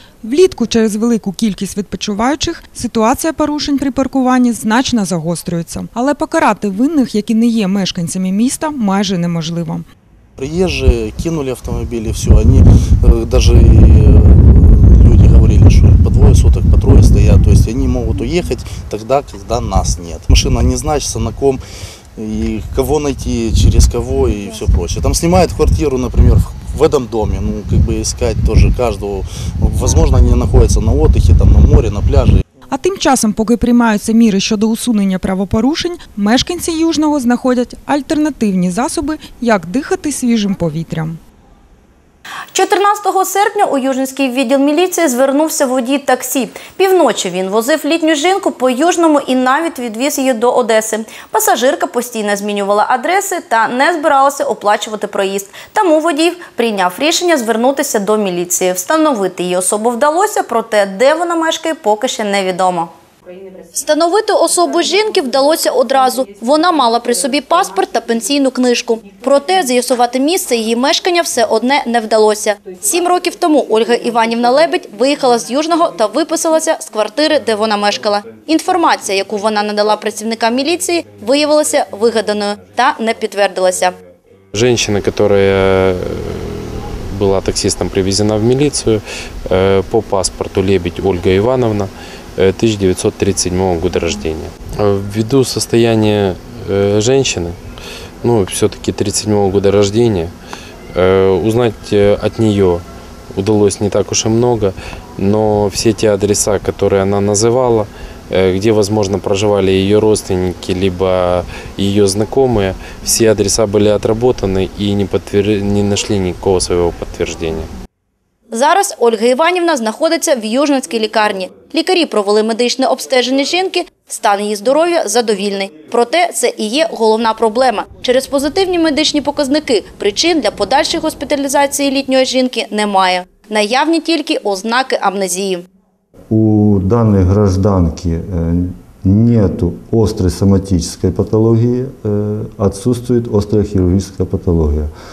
Влітку через велику кількість відпочиваючих ситуація порушень при паркуванні значно загострюється, але покарати винних, які не є мешканцями міста, майже неможливо. Приїжджі кинули автомобілі, все, вони е, навіть есть они могут уехать тогда, когда нас нет. Машина не значится, на ком и кого найти, через кого и все прочее. Там снимают квартиру, например, в этом доме, ну, как бы искать тоже каждого. Возможно, они находятся на отдыхе, там, на море, на пляже. А тим часом, поки приймаються міри щодо усунення правопорушень, мешканці южного знаходять альтернативні засоби, як дихати свіжим повітрям. 14 серпня у Южницький відділ міліції звернувся водій таксі. Півночі він возив літню жінку по Южному і навіть відвіз її до Одеси. Пасажирка постійно змінювала адреси та не збиралася оплачувати проїзд. Тому водій прийняв рішення звернутися до міліції. Встановити її особу вдалося, проте де вона мешкає, поки ще невідомо. Встановити особу жінки вдалося одразу. Вона мала при собі паспорт та пенсійну книжку. Проте з'ясувати місце її мешкання все одне не вдалося. Сім років тому Ольга Іванівна Лебедь виїхала з Южного та виписалася з квартири, де вона мешкала. Інформація, яку вона надала працівникам міліції, виявилася вигаданою та не підтвердилася. Женщина, яка е, була таксістом, привезена в міліцію е, по паспорту Лебедь Ольга Івановна. Э, 1937 года рождения. Э, ввиду состояния э, женщины, ну, все-таки 37 года рождения, узнать от нее удалось не так уж и много, но все те адреса, которые она называла, где, возможно, проживали ее родственники, либо ее знакомые, все адреса были отработаны и не, подтвер... не нашли никакого своего подтверждения. Зараз Ольга Іванівна знаходиться в Южницькій лікарні. Лікарі провели медичне обстеження жінки. Стан її здоров'я задовільний. Проте це і є головна проблема. Через позитивні медичні показники причин для подальшої госпіталізації літньої жінки немає. Наявні тільки ознаки амнезії. У даної гражданки е, нету острой соматической патологии, е, отсутствует острая хирургическая патология.